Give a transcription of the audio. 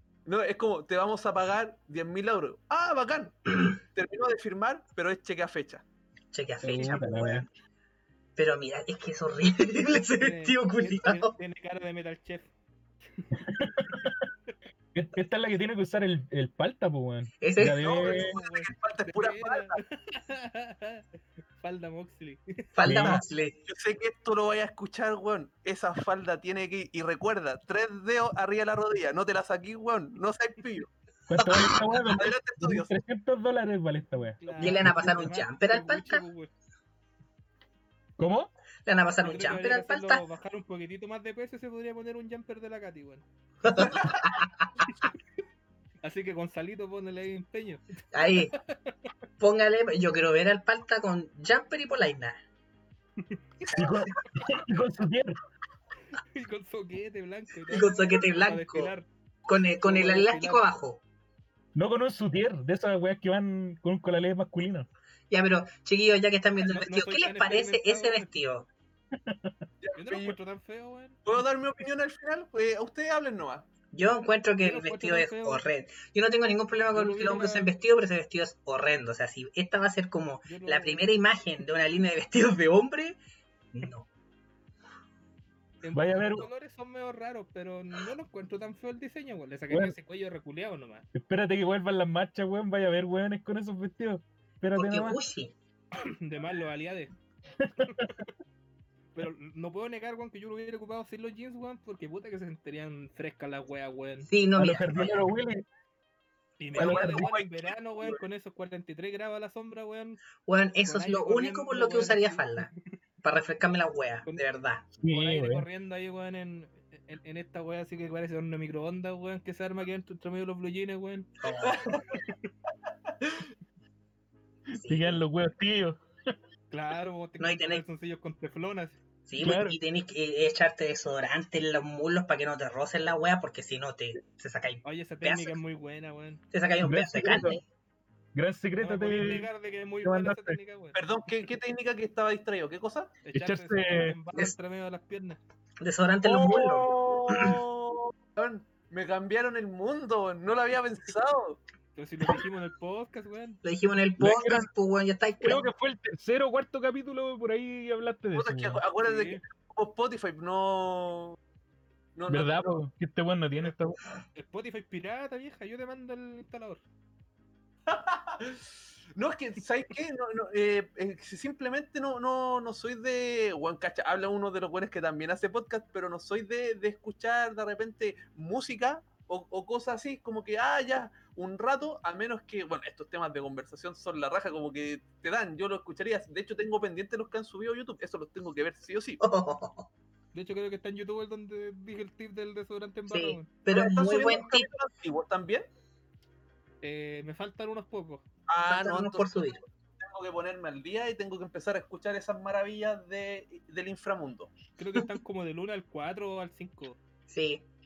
no, es como, te vamos a pagar 10.000 euros. Ah, bacán. Terminó de firmar, pero es cheque a fecha. Chequea Puta fecha, la pues, wea. weón. Pero mira, es que es horrible ese Tiene- vestido tiene- culiado. Tiene cara de Metal Chef. E-, Esta es la que tiene que usar el, el palta, pues, weón. Ese La es No, de... weón. Falta es pura Falda. falta. falda Moxley. falda Mira. Moxley. Yo sé que esto lo vaya a escuchar, weón. Esa falda tiene que ir. Y recuerda, tres dedos arriba de la rodilla. No te la saquís, weón. No seas pillo. ¿Cuánto vale esta weón? Adelante, estudios. 300 dólares vale esta weón. ¿Y le van a pasar un jumper al palta? pues, ¿Cómo? Le van a pasar un Yo creo que jumper habría al que hacerlo palta. Bajar un poquitito más de peso y se podría poner un jumper de la Katy, weón. Así que Gonzalito, ponele ahí empeño. Ahí. Póngale, yo quiero ver al palta con jumper y polaina. Y con, y con su tierra. Y con soquete blanco. Y todo, con soquete para blanco. desfilar. Con el, con el Como el elástico final. abajo. No con un sutier, de esas weas que van con un colale masculino. Ya, pero chiquillos, ya que están viendo el No- no vestido, soy ¿qué les tan parece ese experimentado, weón. vestido? Yo no lo encuentro tan feo, weón. ¿Puedo dar mi opinión al final? Pues, a ustedes hablen nomás. Yo encuentro que Yo el lo vestido encuentro tan es feo. horrendo. Yo no tengo ningún problema Yo con lo que vi los en hombres la- usen vestido, pero ese vestido es horrendo. O sea, si esta va a ser como Yo no- la primera imagen de una línea de vestidos de hombre, no. En Vaya a verdad ver- Los colores son medio raros, pero no lo encuentro tan feo el diseño, weón. Le sacaría Bueno. ese cuello reculeado nomás. Espérate que vuelvan las marchas, weón. Vaya a ver, weones, con esos vestidos. Espérate Porque nomás. Bushi, De más los aliades. Pero no puedo negar, weón, que yo lo hubiera ocupado sin los jeans, weón, porque puta que se sentirían frescas las weas, weón. sí, no, A los mira, hermanos Willy. Y me Bueno, acuerdo, bueno, weón, en igual que- verano, weón, con esos 43 grados a la sombra, weón. weón, eso es aire lo único por lo que corriendo, usaría weón. falda. Para refrescarme las weas, de verdad. Sí, Por ahí weón. corriendo ahí, weón, en, en, en esta wea así que parece horno de microondas, weón, que se arma aquí entre entre medio de los blue jeans, weón. Te Sí, quedan los huevos, tío. Claro, vos te No, y compras tenés- calzoncillos con teflonas. sí, claro. porque tenés que eh, echarte desodorante en los muslos para que no te rocen las weas, porque si no te, te sacáis Oye, esa Pedazos. técnica es muy buena, weón. te sacáis un Gran pedazo de secreto. carne. Gran No secreto me podéis de negar de que es muy te buena esa mandaste. técnica, weón. Perdón, ¿qué, qué técnica que estaba distraído? ¿Qué cosa? Echarse Echarse- esa en barro es- entre medio de las piernas. Desodorante en los muslos. ¡Oh! Weón, Me cambiaron el mundo, no lo había pensado. Pero si lo dijimos en el podcast, weón. Lo dijimos en el La podcast, pues weón, ya estáis Creo que fue el tercero o cuarto capítulo, por ahí hablaste de eso. Puta, es que weón. acu- acuérdate Sí. que Spotify no. no- no- ¿Verdad, po? Que este weón no tiene esta weón. Spotify pirata, vieja, yo te mando el instalador. No, es que, ¿sabes qué? No, no, eh, eh, si simplemente no, no, no soy de. Juan Cacha, habla uno de los buenos que también hace podcast, pero no soy de, de escuchar de repente música o, o cosas así, como que, ah, ya, un rato, a menos que, bueno, estos temas de conversación son la raja, como que te dan, yo lo escucharía. De hecho, tengo pendientes los que han subido a YouTube, eso los tengo que ver sí o sí. Oh, De hecho, creo que está en YouTube el donde dije el tip del desodorante en barro, Sí, weón. pero es ¿Están muy subiendo buen los tip. capítulos antiguos también? Eh, me faltan unos pocos. Ah, faltan no, unos por entonces subir. tengo que ponerme al día y tengo que empezar a escuchar esas maravillas de, del inframundo. Creo que están como del 1 al 4 o al 5. Sí.